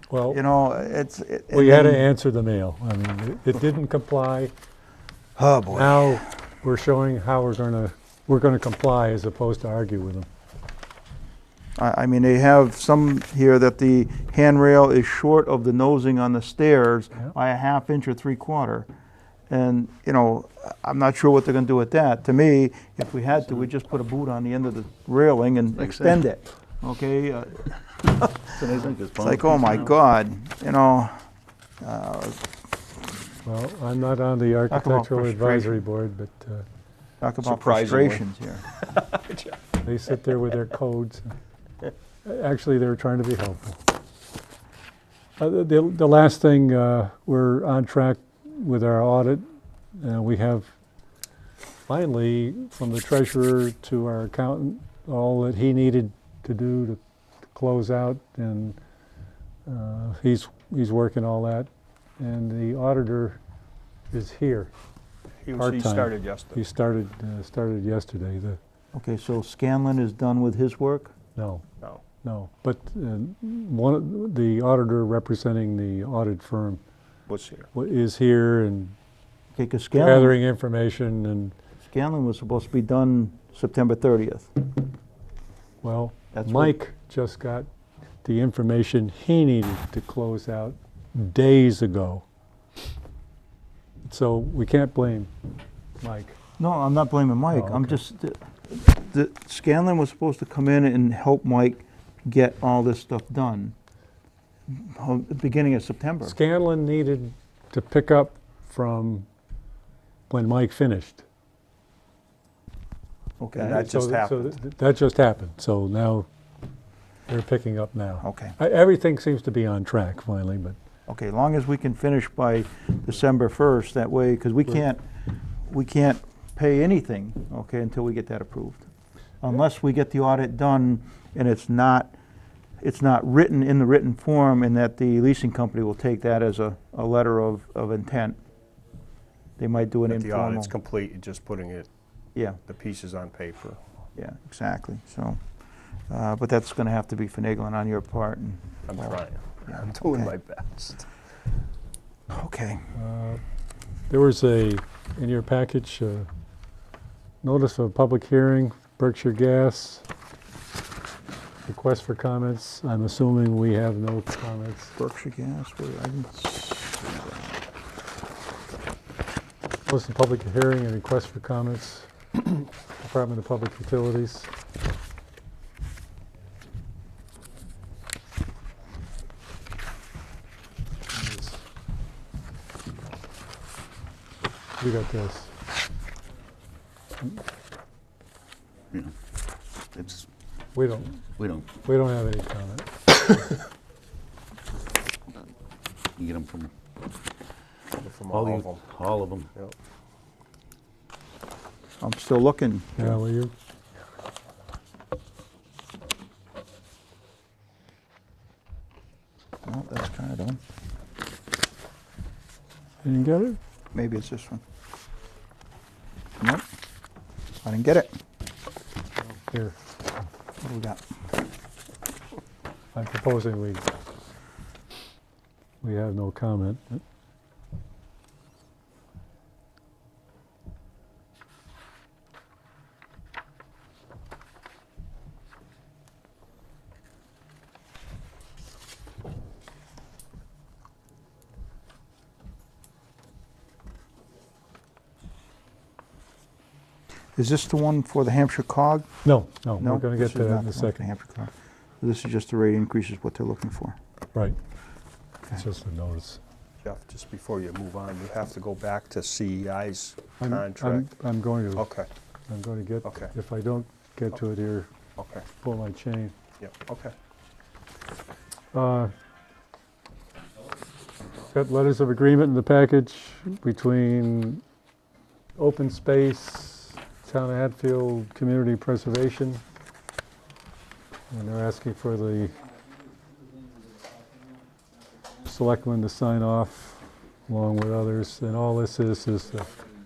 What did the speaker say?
Well- You know, it's. it- We had to and- answer the mail. I mean, it it didn't comply. Oh, boy. Now, we're showing how we're going to, we're going to comply as opposed to argue with them. I, I mean, they have some here that the handrail is short of the nosing on the stairs Yeah. by a half inch or three quarter. And, you know, I'm not sure what they're gonna do with that. To me, if we had to, we'd just put a boot on the end of the railing and extend it, okay? Uh, It's like, oh my God, you know, Well, I'm not on the about Architectural Advisory frustration. Board, but uh, talk about Surprisingly. frustrations here. they sit there with their codes. Actually, they were trying to be helpful. Uh, The the- the last thing, uh, we're on track with our audit. Uh, We have finally, from the treasurer to our accountant, all that he needed to do to to close out, and uh, he's, he's working all that. And the auditor is here. He was, he Part-time. started yesterday. He started, uh, started yesterday, the, Okay, so Scanlon is done with his work? no, No. no. But uh, one, of the auditor representing the audit firm Was here. wa- is here and Okay, because Scanlon, gathering information and, Scanlon was supposed to be done September 30th. well, That's what- Mike just got the information he needed to close out days ago. So we can't blame Mike. No, I'm not blaming Mike. Oh, I'm okay. just, the- the, Scanlon was supposed to come in and help Mike get all this stuff done. uh, Beginning of September. Scanlon needed to pick up from when Mike finished. And Okay, that- So just th- so happened. th- That just happened, so now they're picking up now. okay, E- Everything seems to be on track finally, but okay, long as we can finish by December first, that way, because we can't, we can't pay anything, okay, until we get that approved. Unless we get the audit done and it's not, it's not written in the written form and that the leasing company will take that as a, a letter of, of intent. They might do an But the informal. audit's complete, it's just putting it, Yeah, the pieces on paper. yeah, exactly, so, uh, but that's gonna have to be finagling on your part, and, I'm Well, trying. yeah, I'm doing okay. my best. Okay, uh, there was a, in your package, uh, notice of public hearing, Berkshire Gas, request for comments, I'm assuming we have no comments. Berkshire Gas, where, I didn't s- Notice of public hearing and request for comments, Department of Public Utilities. You got this. you know, it's, We don't, we don't, we don't have any comment. you get them from From all all of the, them. all of them. Yep. I'm still looking. Yeah, will you? Well, that's kinda done, Didn't get it? maybe it's this one. Nope, I didn't get it, Here, what do we got? I'm proposing we, we have no comment. Is this the one for the Hampshire cog? No, no, No, we're going this to get is to not that in the a one for the second. Hampshire cog. This is just the rate increases, what they're looking for. Right. Okay. It's just a notice. Jeff, just before you move on, you have to go back to CEI's I'm- I'm- contract. I'm going to, Okay, I'm going to Okay. get, if I don't get to it here, okay, pull my chain. yeah, okay. Uh, Got letters of agreement in the package between Open Space, Town of Hatfield, Community Preservation. And they're asking for the selectmen to sign off along with others. And all this is, is, the-